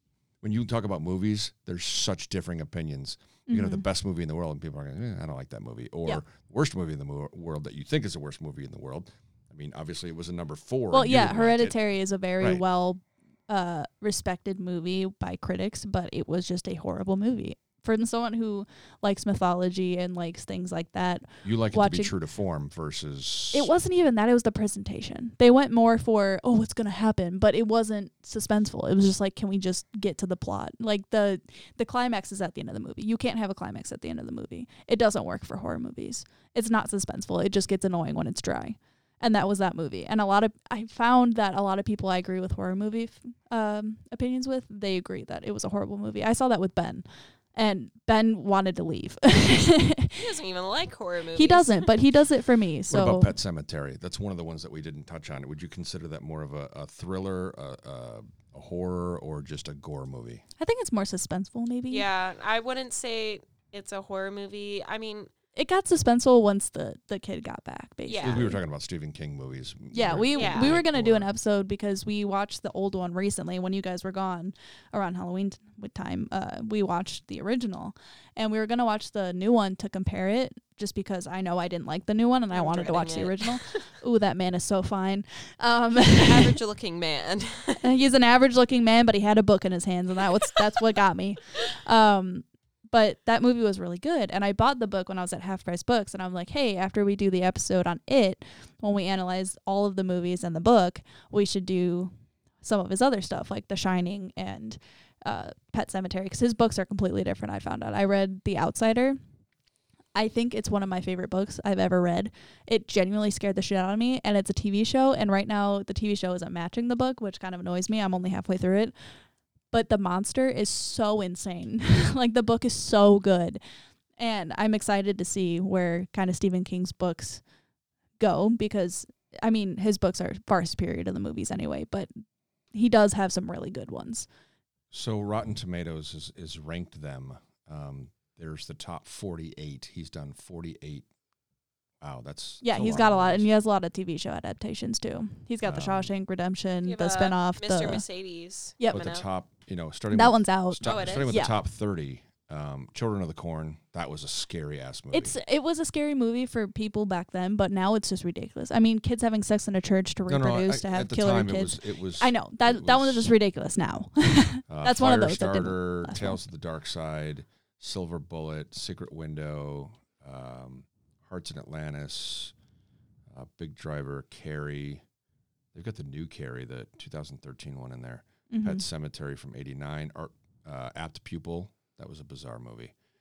when you talk about movies, there's such differing opinions. You can have the best movie in the world, and people are going, eh, I don't like that movie, or Yeah. worst movie in the mo- world that you think is the worst movie in the world. I mean, obviously, it was a number four. well, yeah. Hereditary is a very Right. well uh, respected movie by critics, but it was just a horrible movie. For someone who likes mythology and likes things like that, You like it to be true to form versus it wasn't even that. It was the presentation. They went more for, oh, what's going to happen, but it wasn't suspenseful. It was just like, can we just get to the plot? Like the the climax is at the end of the movie. You can't have a climax at the end of the movie. It doesn't work for horror movies. It's not suspenseful. It just gets annoying when it's dry. And that was that movie. And a lot of I found that a lot of people I agree with horror movie f- um, opinions with, they agree that it was a horrible movie. I saw that with Ben. And Ben wanted to leave. He doesn't even like horror movies. he doesn't, but he does it for me. So what about Pet Sematary? That's one of the ones that we didn't touch on. Would you consider that more of a, a thriller, a, a, a horror, or just a gore movie? I think it's more suspenseful, maybe. Yeah, I wouldn't say it's a horror movie. I mean, It got suspenseful once the the kid got back. Basically. Yeah. We were talking about Stephen King movies. Yeah, we Yeah. we were gonna do an episode because we watched the old one recently when you guys were gone around Halloween t- with time. Uh, we watched the original, and we were gonna watch the new one to compare it, just because I know I didn't like the new one and I I'm wanted to watch the original. Ooh, that man is so fine. Um, average looking man. he's an average looking man, but he had a book in his hands, and that was that's what got me. Um, but that movie was really good, and I bought the book when I was at Half Price Books, and I'm like, hey, after we do the episode on it, when we analyze all of the movies and the book, we should do some of his other stuff like The Shining and uh, Pet Sematary, because his books are completely different. I found out. I read The Outsider. I think it's one of my favorite books I've ever read. It genuinely scared the shit out of me, and it's a TV show. And right now, the TV show isn't matching the book, which kind of annoys me. I'm only halfway through it, but the monster is so insane. like the book is so good, and I'm excited to see where kind of Stephen King's books go because I mean his books are far superior to the movies anyway, but he does have some really good ones. So Rotten Tomatoes is, is ranked them. Um, there's the top 48. He's done 48. Wow, that's Yeah, that's he's got a lot, and he has a lot of TV show adaptations too. He's got the Um, Shawshank Redemption, the have, spinoff, Mr. the Mercedes. Yep. But the top, you know, starting that with, one's out. sta- Oh, it starting is? with Yeah. the top 30. Um, Children of the Corn. That was a scary ass movie. It's it was a scary movie for people back then, but now it's just ridiculous. I mean, kids having sex in a church to No, no, I- reproduce to have at the killer time kids. It was, it was. I know that it that one is just ridiculous now. Uh, That's one of those that didn't Firestarter, Tales of the Dark Side, Silver Bullet, Secret Window, um, Hearts in Atlantis, uh, Big Driver, Carrie. They've got the new Carrie, the 2013 one in there. Mhm. Pet Sematary from '89. Art, uh, Apt Pupil. That was a bizarre movie.